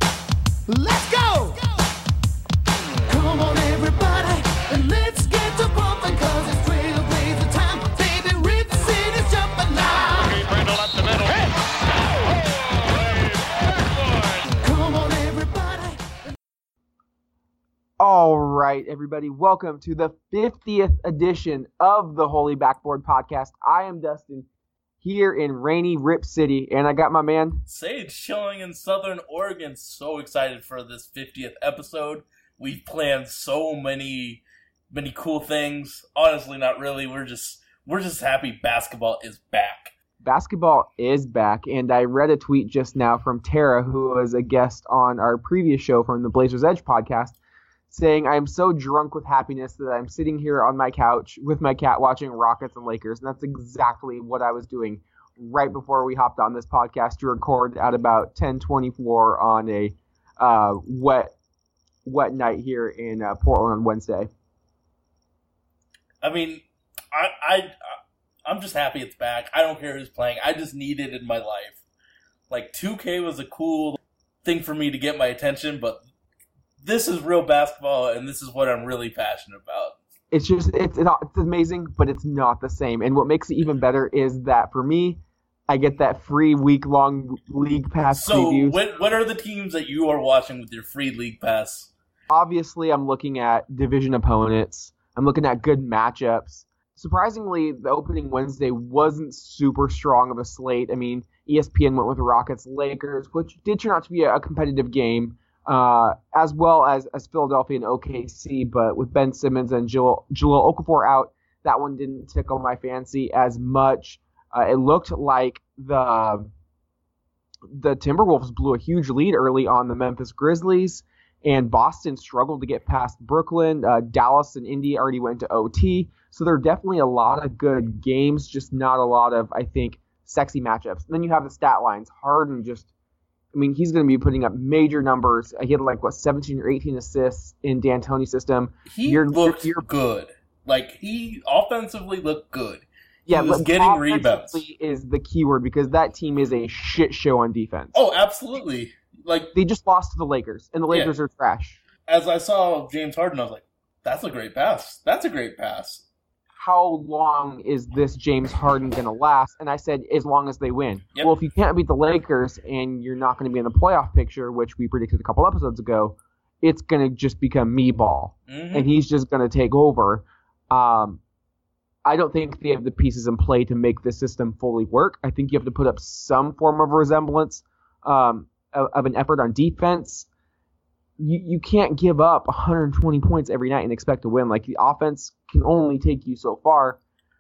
Let's go! Come on, everybody, and let's All right, everybody, welcome to the 50th edition of the Holy Backboard Podcast. I am Dustin here in rainy Rip City, and I got my man. Sage chilling in Southern Oregon. So excited for this 50th episode. We've planned so many, many cool things. Honestly, not really. We're just, we're just happy basketball is back. Basketball is back, and I read a tweet just now from Tara, who was a guest on our previous show from the Blazers Edge podcast, saying, I'm so drunk with happiness that I'm sitting here on my couch with my cat watching Rockets and Lakers. And that's exactly what I was doing right before we hopped on this podcast to record at about 1024 on a uh, wet wet night here in uh, Portland on Wednesday. I mean, I, I, I'm just happy it's back. I don't care who's playing. I just need it in my life. Like 2K was a cool thing for me to get my attention, but this is real basketball, and this is what I'm really passionate about. it's just it's it's amazing, but it's not the same. And what makes it even better is that for me, I get that free week long league pass So, previews. what what are the teams that you are watching with your free league pass? Obviously, I'm looking at division opponents. I'm looking at good matchups. Surprisingly, the opening Wednesday wasn't super strong of a slate. I mean, ESPN went with the Rockets Lakers, which did turn out to be a competitive game, uh, as well as, as Philadelphia and OKC. But with Ben Simmons and Jahlil, Jahlil Okafor out, that one didn't tickle my fancy as much. Uh, it looked like the the Timberwolves blew a huge lead early on the Memphis Grizzlies, and Boston struggled to get past Brooklyn. Uh, Dallas and Indy already went to OT, so there are definitely a lot of good games, just not a lot of I think sexy matchups. And then you have the stat lines. Harden just, I mean, he's going to be putting up major numbers. He had like what 17 or 18 assists in D'Antoni's system. He You're- looked you're- good. Like he offensively looked good. Yeah, he was but getting rebounds. is the keyword because that team is a shit show on defense. Oh, absolutely. Like They just lost to the Lakers, and the Yeah. Lakers are trash. as I saw James Harden, I was like, "That's a great pass. That's a great pass." How long is this James Harden going to last? And I said, as long as they win. Yep. Well, if you can't beat the Lakers and you're not going to be in the playoff picture, which we predicted a couple episodes ago, it's going to just become me ball. Mhm. and he's just going to take over. Um, I don't think they have the pieces in play to make this system fully work. I think you have to put up some form of resemblance um, of, of an effort on defense. You, you can't give up 120 points every night and expect to win. Like the offense can only take you so far.